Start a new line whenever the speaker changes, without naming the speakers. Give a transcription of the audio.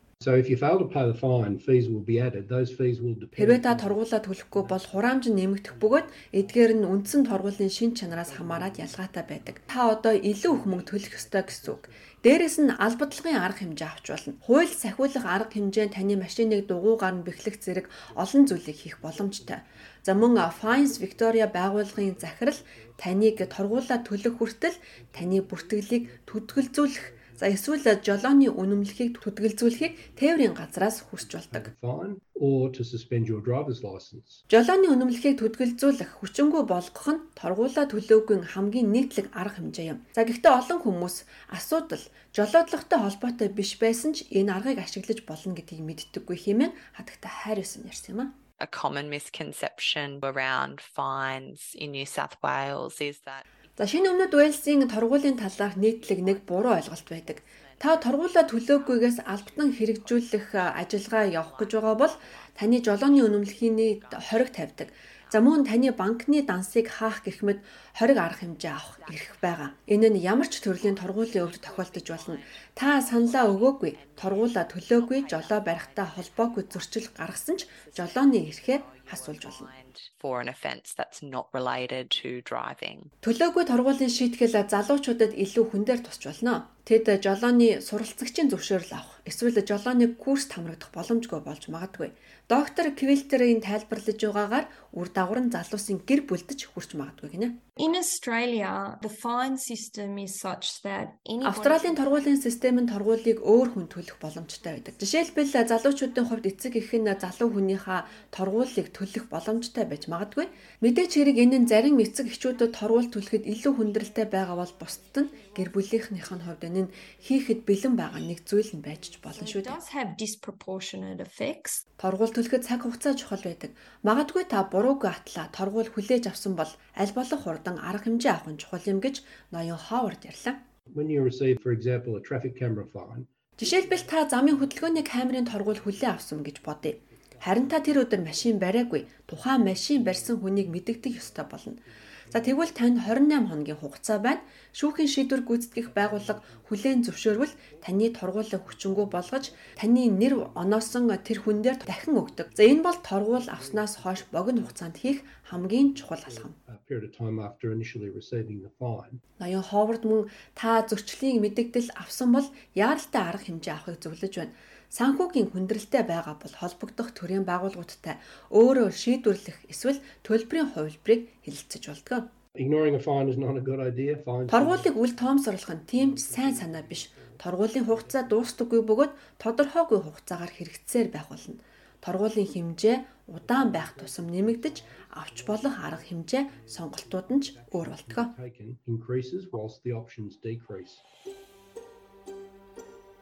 So if you fail to pay the fine, fees will be added. Those fees will depend.
Хэрвээ та торгуулаа төлөхгүй бол хураамж нь нэмэгдэх бөгөөд эдгээр нь үндсэн торгуулийн шин чанараас хамаарат ялгаатай байдаг. Та одоо илүү их мөнгө төлөх ёстой гэсэн үг. Дээрэс нь албадлагын арга хэмжээ авч болно. Хууль сахиулах арга хэмжээ нь таны машиныг дугуйгаар нь бэхлэх зэрэг олон зүйлийг хийх боломжтой. За мөн Fines Victoria байгууллагын захирал таныг торгуулаа төлөх хүртэл таны бүртгэлийг түтгэлзүүлэх За эсвэл жолооны үнэмлэхийг түтгэлзүүлэхийг тээврийн газраас хүсч болдог. Жолооны үнэмлэхийг түтгэлзүүлэх хүчингү болгох нь торгуулаа төлөөгүй хамгийн нийтлэг арга хэмжээ юм. За гэхдээ олон хүмүүс асуудал жолоодлоготой холбоотой биш байсан ч энэ аргыг ашиглаж болно гэдгийг мэддэггүй хэмээн хатагта хайр байсан ярьсан юм а.
A common misconception around fines in New South Wales is that
За шинэ өмнөд Уэльсийн торгуулийн талаарх нийтлэг нэг буруу ойлголт байдаг. Та торгуулаа төлөөгүйгээс албатан хэрэгжүүлэх ажиллагаа явах гэж байгаа бол таны жолооны үнэмлэхийний хориг тавьдаг. За мөн таны банкны дансыг хаах гэх мэт хориг арга хэмжээ авах эрх байгаа. Энэ нь ямар ч төрлийн торгуулийн өвд тохиолдож болно. Та саналаа өгөөгүй, торгуулаа төлөөгүй, жолоо барихтаа холбоогүй зөрчил гаргасан ч жолооны эрхээ асуулж болно.
For an offence that's not related to driving.
Төлөөгүй торгуулийн шийтгэл залуучуудад илүү хүн дээр тусч болно. Тэд жолооны суралцагчийн зөвшөөрөл авах, эсвэл жолооны курс хамрагдах боломжгүй болж магадгүй. Доктор Квилтерийн тайлбарлаж байгаагаар үр дагавар нь залуусын гэр бүлдэж хүрч магадгүй гинэ.
In Australia, the fine system is such that anybody
Австралийн торгуулийн систем нь торгуулийг өөр хүн төлөх боломжтой байдаг. Жишээлбэл залуучуудын хувьд эцэг эх нь залуу хүнийхээ торгуулийг төлөх боломжтой байж магадгүй. Мэдээч хэрэг энэ нь зарим эцэг эхчүүдэд торгуул төлөхөд илүү хүндрэлтэй байгаа бол бусдад нь гэр бүлийнхнийх нь хувьд энэ нь хийхэд бэлэн байгаа нэг зүйл нь байж ч болно шүү дээ.
does have disproportionate effects.
Торгуул төлөхөд цаг хугацаа чухал байдаг. Магадгүй та буруугүй атлаа торгуул хүлээж авсан бол аль болох хурдан арга хэмжээ авах нь чухал юм гэж ноён Ховард ярьлаа.
When you receive, for example, a traffic camera fine,
Жишээлбэл та замын хөдөлгөөний камерын торгуул хүлээн авсан гэж бодъё. Харин та тэр өдөр машин бариагүй. Тухайн машин барьсан хүнийг мэдэгдэх ёстой болно. За тэгвэл танд 28 хоногийн хугацаа байна. Шүүхийн шийдвэр гүйцэтгэх байгууллага хүлээн зөвшөөрвөл таны торгуулийг хүчингү болгож таны нэр оноосон тэр хүн дээр дахин өгдөг. За энэ бол торгуул авснаас хойш богино хугацаанд хийх хамгийн чухал алхам. Ноён Ховард мөн та зөрчлийн мэдэгдэл авсан бол яаралтай арга хэмжээ авахыг зөвлөж байна. Санхүүгийн хүндрэлтэй байгаа бол холбогдох төрийн байгууллагуудтай өөрөө шийдвэрлэх эсвэл төлбөрийн хувилбарыг хэлэлцэж болдог.
Ignoring a fine is not a good idea.
Торгуулийг үл тоомсорлох нь тийм ч сайн санаа биш. Торгуулийн хугацаа дуустдаггүй бөгөөд тодорхойгүй хугацаагаар хэрэгцсээр байх болно. Торгуулийн хэмжээ удаан байх тусам нэмэгдэж авч болох арга хэмжээ сонголтууд нь ч өөр болтгоо.